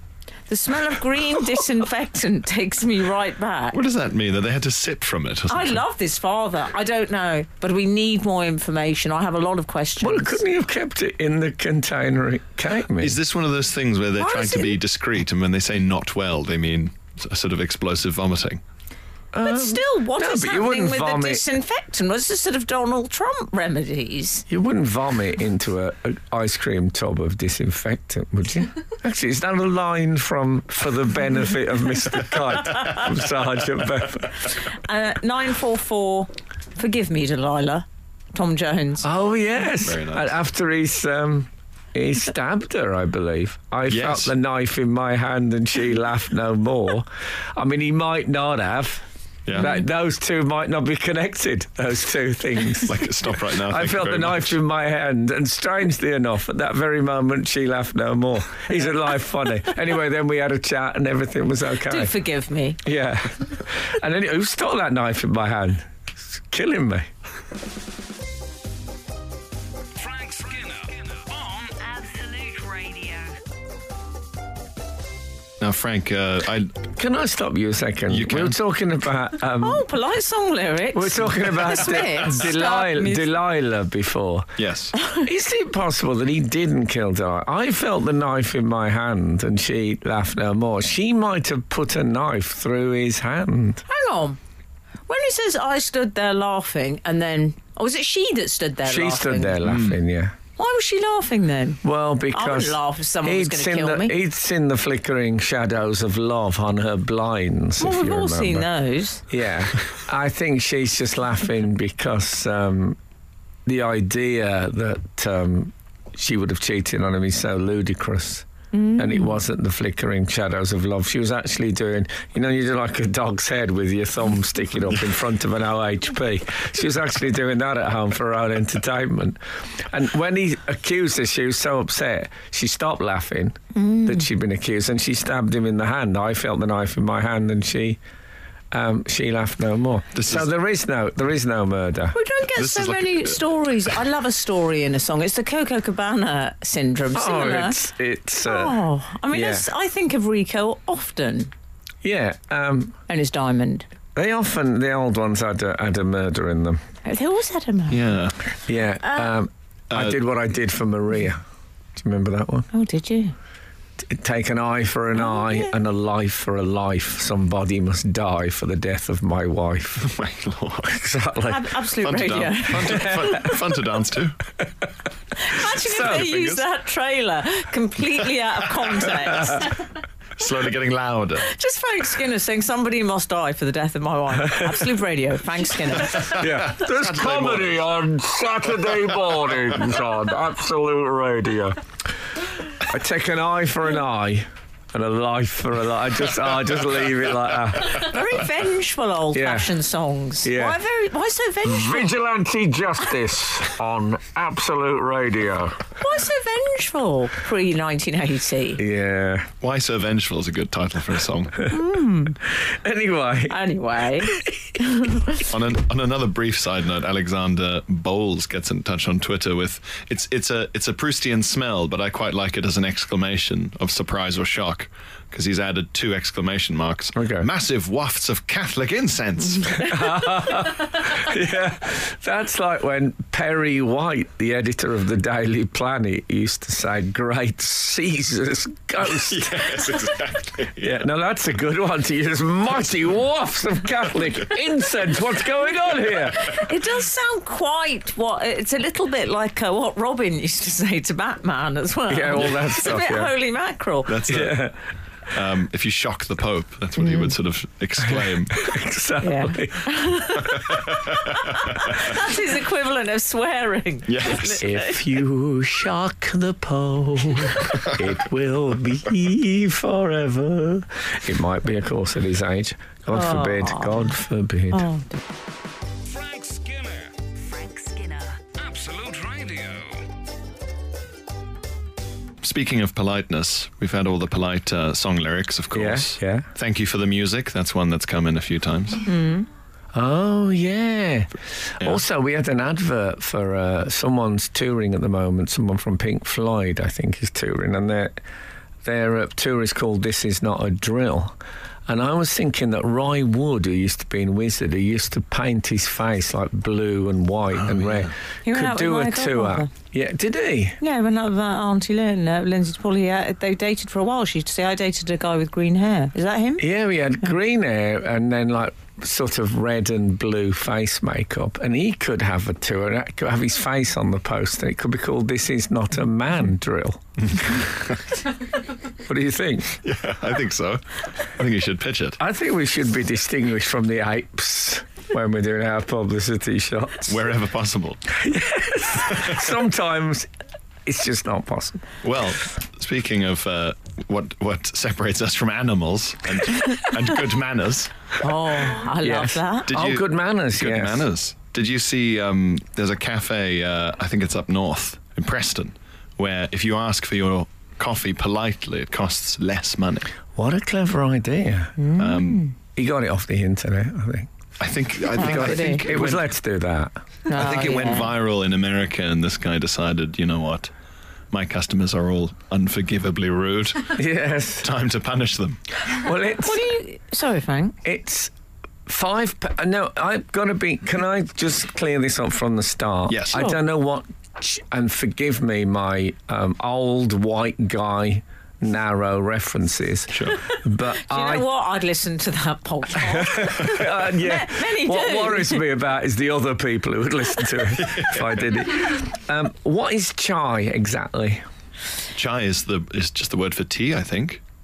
The smell of green disinfectant takes me right back. What does that mean? That they had to sip from it or I something? love this father. I don't know, but we need more information. I have a lot of questions. Well, couldn't he have kept it in the container it came in? Is this one of those things where they're Why trying is to it- be discreet and when they say not well, they mean s- sort of explosive vomiting? but still, what is um, no, but you happening wouldn't with vomit. the disinfectant? Was this sort of Donald Trump remedies? You wouldn't vomit into a, a ice cream tub of disinfectant, would you? Actually, is that a line from "For the Benefit of Mr. Kite" from Sergeant Pepper? Uh, 944, forgive me, Delilah, Tom Jones. Oh yes. Very nice. And after he's um, he stabbed her, I believe. I Yes. felt the knife in my hand, and she laughed no more. I mean, he might not have. Yeah. That, those two might not be connected. Those two things. Like, stop right now. I thank you felt the very knife much. in my hand, and strangely enough, at that very moment, she laughed no more. He's alive, funny. Anyway, then we had a chat, and everything was Do okay. forgive me. yeah. And then who stole that knife in my hand? It's killing me. Frank Skinner on Absolute Radio. Now, Frank, uh, I, Can I stop you a second? You We were can. talking about. Um, Oh, polite song lyrics. we were talking about The De- Smiths. Stop Delilah, me. Delilah before. yes. Is it possible that he didn't kill Di? I felt the knife in my hand and she laughed no more. She might have put a knife through his hand. Hang on. When he says, I stood there laughing, and then. Or was it she that stood there she laughing? stood there Hmm. laughing, yeah. Why was she laughing then? Well, because laugh if someone was he'd gonna seen kill the, me. He'd seen the flickering shadows of love on her blinds. Well, if we've you all seen remember. those. Yeah, I think she's just laughing because um, the idea that um, she would have cheated on him is so ludicrous. And it wasn't the flickering shadows of love. She was actually doing, you know, you do like a dog's head with your thumb sticking up in front of an OHP. She was actually doing that at home for her own entertainment. And when he accused her, she was so upset, she stopped laughing that she'd been accused and she stabbed him in the hand. I felt the knife in my hand and she um, she laughed no more. This so is- there is no there is no murder. We don't get This so is like many a- stories. I love a story in a song. It's the Coco Cabana syndrome. Oh, similar. it's it's. Uh, Oh, I mean, yeah. that's, I think of Rico often. Yeah, um, and his diamond. they often the old ones had a, had a murder in them. They always had him. Yeah. Yeah, um, I Uh, did what I did for Maria. Do you remember that one? Oh, did you? T- Take an eye for an Oh, eye yeah. and a life for a life. Somebody must die for the death of my wife. My lord. exactly. Ab- absolute Fun to, radio. dance. Fun, to, fun, fun to dance to. Imagine So- if they used that trailer completely out of context. Slowly getting louder. Just Frank Skinner saying somebody must die for the death of my wife. Absolute radio, Frank Skinner. yeah. There's comedy on Saturday mornings on Absolute Radio. I take an eye for an eye and a life for a life. I just, I just leave it like that. Very vengeful old fashioned songs. Yeah. Why very why so vengeful? Vigilante Justice on Absolute Radio. Why so vengeful? Pre nineteen eighty. Yeah. Why So Vengeful is a good title for a song. Anyway, Anyway. on, an, on another brief side note, Alexander Bowles gets in touch on Twitter with it's it's a it's a Proustian smell, but I quite like it as an exclamation of surprise or shock because he's added two exclamation marks. Okay. Massive wafts of Catholic incense. yeah, that's like when Perry White, the editor of the Daily Planet, used to say, "Great Caesar's ghost." yes, exactly. Yeah, no, that's a good one to use. Mighty wafts of Catholic incense. What's going on here? It does sound quite what it's a little bit like uh, what Robin used to say to Batman as well. Yeah, all that it's stuff, a bit yeah. holy mackerel. That's it. Um, if you shock the Pope, that's what he Mm. would sort of exclaim. Exactly. That's his equivalent of swearing. yes. If you shock the Pope, it will be forever. It might be, of course, at his age. God forbid. God forbid. Oh, Frank Skinner. Frank Skinner. Absolute Radio. Speaking of politeness, we've had all the polite uh, song lyrics, of Yeah, course. yeah. Thank you for the music. That's one that's come in a few times. Oh yeah. Yeah. Also, we had an advert for uh, someone's touring at the moment. Someone from Pink Floyd, I think, is touring, and their their uh, tour is called "This Is Not a Drill." And I was thinking that Roy Wood, who used to be in Wizard, who used to paint his face like blue and white and red, Oh, He went could out do with a my tour. godmother. Yeah, did he? Yeah, when that Auntie Lynn, uh, Lindsay DePaul, yeah, they dated for a while. She used to say, I dated a guy with green hair. Is that him? Yeah, we had green hair and then like sort of red and blue face makeup, and he could have a tour. That could have his face on the poster. It could be called "This Is Not a Man Drill." what do you think? I think so. I think you should pitch it. I think we should be distinguished from the apes when we're doing our publicity shots. Wherever possible. Sometimes it's just not possible. Well, speaking of uh, what what separates us from animals and, and good manners, Oh, I Yes. love that. did oh, you good manners. good yes. manners? Did you see? Um, there's a cafe. Uh, I think it's up north in Preston, where if you ask for your coffee politely, it costs less money. What a clever idea. Mm. Um, He got it off the internet, I think. I think I think I did think Oh, It was went- let's do that. I think Oh, it went yeah. viral in America, and this guy decided, you know what, my customers are all unforgivably rude. yes. Time to punish them. Well, it's What do you. Sorry, Frank. It's five. p- uh, No, I've got to be. Can I just clear this up from the start? Yes. I Sure. don't know what. ch- And forgive me, my um, old white guy narrow references. Sure. But Do you I. know what? I'd listen to that podcast. uh, yeah. Ma- many what do. worries me about is the other people who would listen to it if I did it. Um, what is chai exactly? Chai is the is just the word for tea, I think.